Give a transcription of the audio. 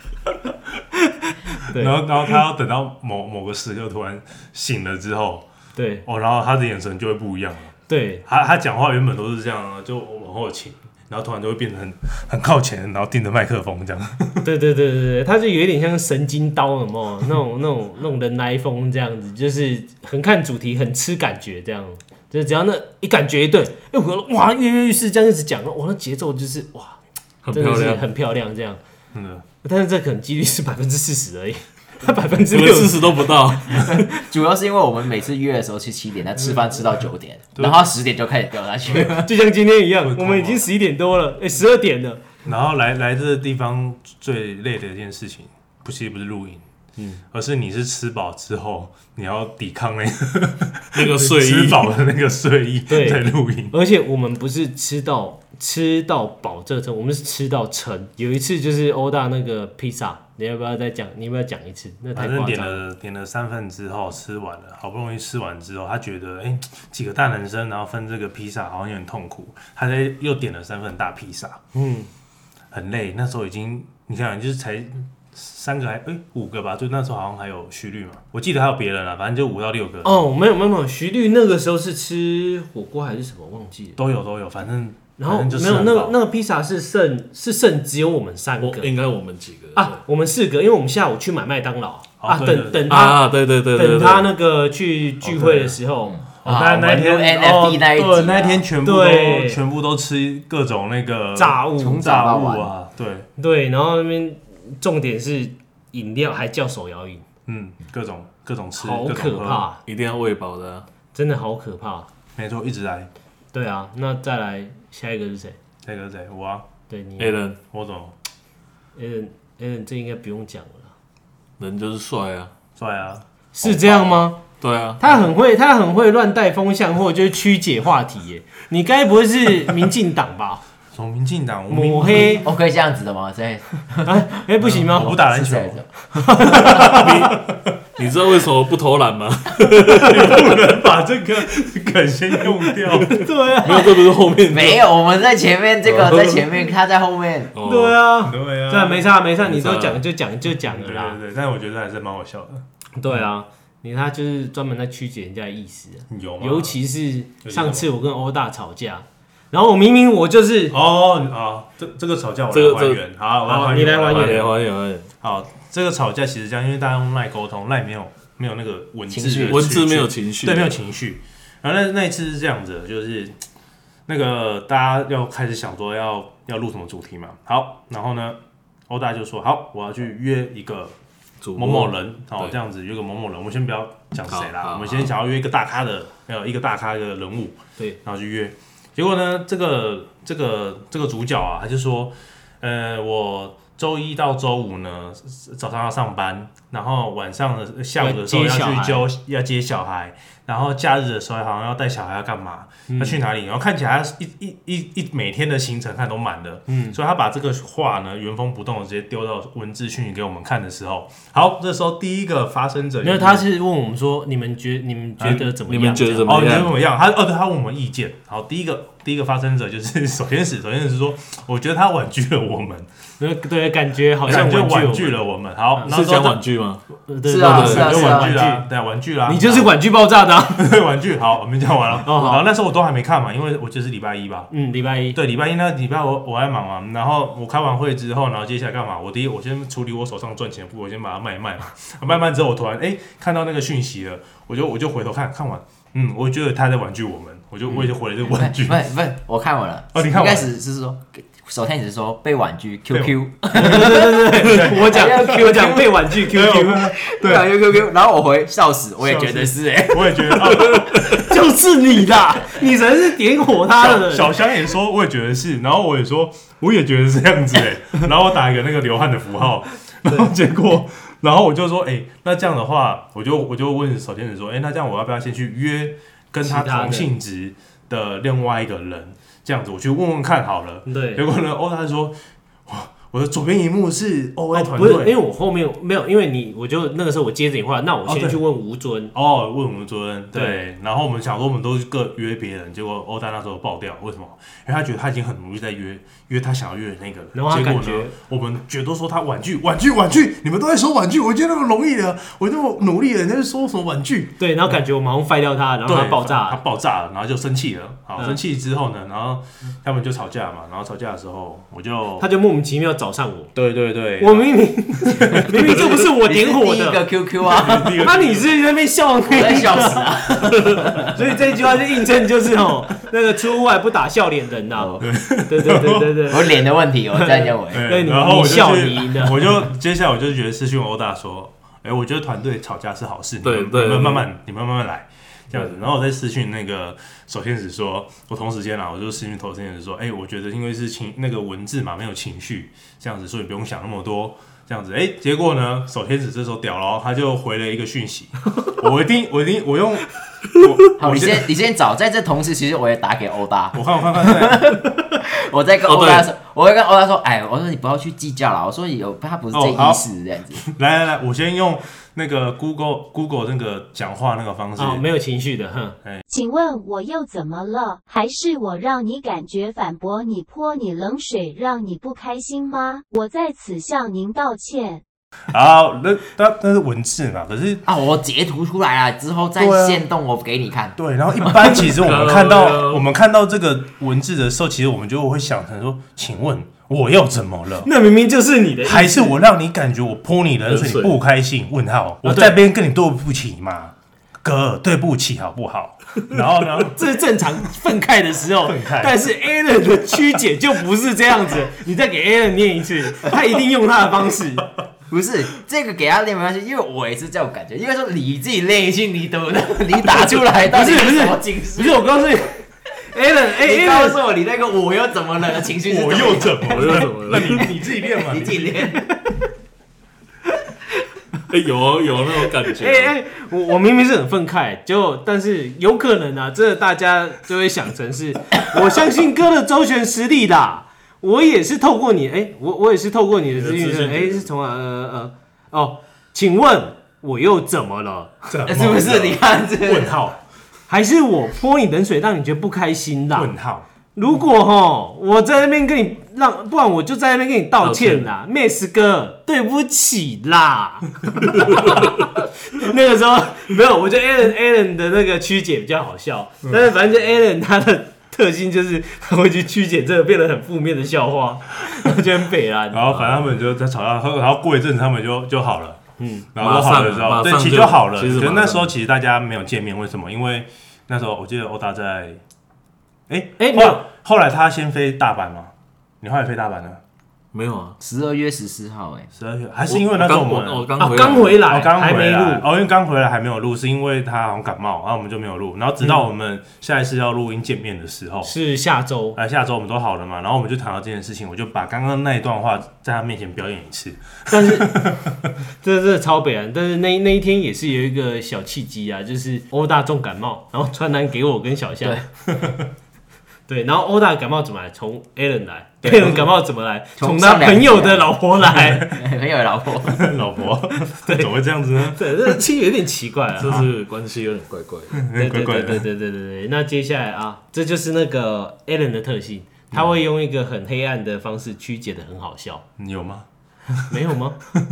对然后然后他要等到某某个时刻突然醒了之后，对哦，然后他的眼神就会不一样了。对他他讲话原本都是这样，啊就往后倾，然后突然就会变得很很靠前，然后盯着麦克风这样。 对对对对对，他就有一点像神经刀，有没有那种那种那种人来疯这样子，就是很看主题，很吃感觉这样。就是只要那一感觉一对，哎、我哇跃跃欲试，这样一直讲，哇那节奏就是哇，很真漂的是亮，很漂亮这样。真的，但是这可能几率是百分之四十而已，他百分之这六个四十都不到，主要是因为我们每次约的时候是七点，但吃饭吃到九嗯点，然后十点就开始掉下去。就像今天一样，痛我啊们已经十一点多了，哎，十二点了，然后来来这个地方最累的一件事情，不是不是露营，嗯，而是你是吃饱之后，你要抵抗那个那个睡吃衣饱的那个睡意对在露营。而且我们不是吃到吃到饱这撑，我们是吃到撑。有一次就是欧大那个披萨，你要不要再讲？你要不要讲一次？那太夸反正点张了。了点了三份之后吃完了，好不容易吃完之后，他觉得哎、诶几个大男生然后分这个披萨好像有点痛苦，他在又点了三份大披萨，嗯，很累。那时候已经，你想，就是才三个还哎、五个吧，就那时候好像还有徐律嘛，我记得还有别人啦，反正就五到六个、哦，没有没有没有，徐律那个时候是吃火锅还是什么忘记了。都有都有，反正然后反正就没是有很那饱嗯个那个披萨是剩是剩只有我们三我个应该我们几个啊，我们四个，因为我们下午去买麦当劳哦啊，等对对等对他啊，对对对对，等对他那个去聚会的时候，啊哦那那天我们哦录 NFT 那一集啊对，那天全部都对全部都吃各种那个炸物，从早炸到物晚啊，对，对，然后那边重点是饮料还叫手摇饮，嗯，各种各种吃，好各可种喝，怕，一定要喂饱的啊，真的好可怕。没错，一直来。对啊，那再来下一个是谁？这个谁？我啊，对你 a l n 我怎么，Allen Allen，这应该不用讲了啦，人就是帅啊，帅啊？是这样吗？对啊，他很会，他很会乱带风向，或者就是曲解话题耶。你该不会是民进党吧？什么民进党？ 我民抹黑？我可以这样子的吗？现在哎、不行嗯我吗不？打篮是球这，样子你知道为什么不投篮吗？把这个梗先用掉。对啊，没有，这不是后面的没有，我们在前面，这呃个在前面，他在后面。哦对啊，对啊，对啊，没差没差，没你差都讲就讲就讲了对啦对。对，但是我觉得还是蛮好笑的。对啊，你看他就是专门在曲解人家的意思啊、有吗？尤其是上次我跟欧大吵架，然后我明明我就是哦啊，这这个吵架我这来个还原，好，我来好还原，你来我还欢原迎欢迎欢迎，好，这个吵架其实这样，因为大家用赖沟通，赖没有没有那个文字情绪的文字没有情绪，啊对，没有情绪。然后那那一次是这样子的，就是那个大家要开始想说要要录什么主题嘛。好，然后呢，欧大就说好，我要去约一个主某播某人，好对这样子约个某某人，我们先不要讲谁好啦，好我们先想要约一个大咖的，呃，一个大咖的人物，对，然后去约。结果呢，这个这个这个主角啊，他就说，呃，我周一到周五呢早上要上班，然后晚上的呃下午的时候要要接小去孩教要接小孩，然后假日的时候好像要带小孩要干嘛，嗯要去哪里，然后看起来他一一一一每天的行程看都满的，嗯，所以他把这个话呢原封不动的直接丢到文字讯息给我们看的时候，好，这时候第一个发生者没有就是他是问我们说，你们觉你们觉得怎么你样？们觉得这样怎么哦，你觉得样？怎么样？他哦，对，他问我们意见。好，第一个第一个发生者就是首先是首先是说，我觉得他婉拒了我们，那对，感觉好像感觉婉婉拒拒嗯了我们。好，那是时候讲婉拒吗？了，对是啊对是对啊就婉拒是啦啊，对，婉拒啦。你就是婉拒爆炸的啊。对 婉拒。好，我们讲完了。哦好然后那时候我都还没看嘛，因为我就是礼拜一吧。嗯，礼拜一，对，礼拜一那礼拜我我还忙嘛，然后我开完会之后，然后接下来干嘛？我第一我先处理我手上赚钱的部，我先把它卖一卖嘛。 卖卖之后，我突然哎、看到那个讯息了，我就我就回头看看完，嗯，我觉得他在婉拒我们，我就我也就回了这个婉拒不。是不是，我看完了。哦你看完了一开始是说，首先你是说被婉拒被 QQ， 我讲还要我讲被婉拒 QQ，被婉拒 QQ，然后我回笑死，我也觉得是哎， 我也觉得，哦、就是你啦， 你才是点火他的小人。小香也说，我也觉得是，然后我也说，我也觉得是这样子哎、 然后我打一个那个流汗的符号，然后结果，然后我就说，哎、那这样的话，我就我就问小天子说，哎、那这样我要不要先去约跟他其他的同性质的另外一个人，这样子我去问问看好了。对结，果呢，欧他说，哇， 我的左边一幕是 O A 哦，团不是，因为队，我后面没有，因为你，我就那个时候我接着你话，那我哦对先去问吴尊，哦，问我们主任对对，然后我们想说我们都各约别人，结果欧丹那时候爆掉，为什么？因为他觉得他已经很努力在约约他想要约的那个人，然后他结果感呢觉，我们觉得都说他婉拒，婉拒，婉拒，你们都在说婉拒，我觉得那么容易的，我这么努力了，人家就说什么婉拒？对，然后感觉我们好像废掉他，然后对他爆炸他了，爆炸了，然后就生气了。好，嗯生气之后呢，然后他们就吵架嘛，然后吵架的时候，我就他就莫名其妙找上我，对对对， 我明明明明就不是我你点是火第一个的， QQ 啊，第一个那你是在那边笑我在那笑 死啊，个， 所以这句话就印证就是哦， 那个出外不打笑脸人呐，对对对对 对，我脸的问题，我在认为。对对你然后我你就笑去你赢了我就接下来我就觉得是讯欧大说，哎、我觉得团队吵架是好事，你对们对你对们慢慢，你们慢慢来。这样子，然后我在私讯那个首先是说，我同时间啦，啊我就私讯头先是说，哎、我觉得因为是情那个文字嘛，没有情绪，这样子，所以不用想那么多，这样子，哎、结果呢，首天子这时候屌了，哦他就回了一个 讯息，我一定，我一定，我用，我好，我你先，哦先你先找，在这同时，其实我也打给欧大，我看我看看看，我在跟哦欧大说，我会跟欧大说，哎，我说你不要去计较了，我说有他不是这哦好意思这样子，来来来，我先用那个 Google Google 那个讲话那个方式，啊，没有情绪的，哼，请问我又怎么了？还是我让你感觉反驳你、泼你冷水，让你不开心吗？我在此向您道歉。好，那那那是文字嘛，可是啊，我截图出来了之后再对啊现动我给你看，对，然后一般其实我们看 对到啊我们看到这个文字的时候，其实我们就会想成说，请问我又怎么了？那明明就是你的意思，还是我让你感觉我泼你冷冷水，你水不开心？问号，我啊对在边跟你对不起嘛，哥，对不起好不好？然后呢？这是正常 愤慨的时候愤慨，但是 Alan 的曲解就不是这样 子。你再给 Alan 念一次，他一定用他的方 式。不是这个给他练没关系，因为我也是这种感觉，因为说你自己练一句，你懂的， 你打出来到不是底不什是么情绪？不是，我告诉你，Alan，哎你告 Alan，诉我你那个我又怎么了的情绪是怎么样？怎么我 又怎么 了？那你你自己练嘛，你自己练， 哎，有哦有那种感哎觉。哎，我我明明是很愤慨，就但是有可能啊，这大家就会想成是，我相信哥的周旋实力啦，我也是透过你，哎、我我也是透过你的资你的资讯，讯哎、是从哪呃呃哦，请问我又怎么了？怎么了是不是？ 你看这问号还是我泼你冷水，让你觉得不开心啦？问号，如果哈，我在那边跟你让，不然我就在那边跟你道歉啦，Miss 哥，对不起啦。 那个时候没有，我觉得 Alan Alan 的那个曲解比较好笑，但是反正就 Alan 他的特性就是 他会去曲解这个变得很负面的笑话，我觉得很北蓝。然后反正他们就在吵架，后然后过一阵子他们就就好了，嗯，然后马都好上了之后，马对，上其实就就好了。其实可是马那上时候其实大家没有见面，为什么？因为那时候我记得欧达在，哎哎后没来有后来他先飞大阪嘛，你后来飞大阪了，没有啊，十二月十四号，哎，十二月还是因为那时候我们我哦刚啊，来刚回来，刚还回没来录，哦，因为刚回来还没有录，是因为他好像感冒，然后我们就没有录。然后直嗯到我们下一次要录音见面的时候，是下周。哎，下周我们都好了嘛，然后我们就谈到这件事情，我就把刚刚那一段话在他面前表演一次。但是这这超北蓝，但是那那一天也是有一个小契机啊，就是欧大重感冒，然后 传单给我跟小夏。对，然后欧大感冒怎么来？从 Alan 来，配人感冒怎么来？从从他上两朋友集啊的老婆来。 很哎有老婆。 老婆，怎么会这样子呢？对，这其实有点奇怪啊。这是关系有点怪怪的。对怪对怪对对的。对对对对。那接下来啊，这就是那个 Alan 的特性，他会用一个很黑暗的方式曲解的很好笑，你有吗？没有吗？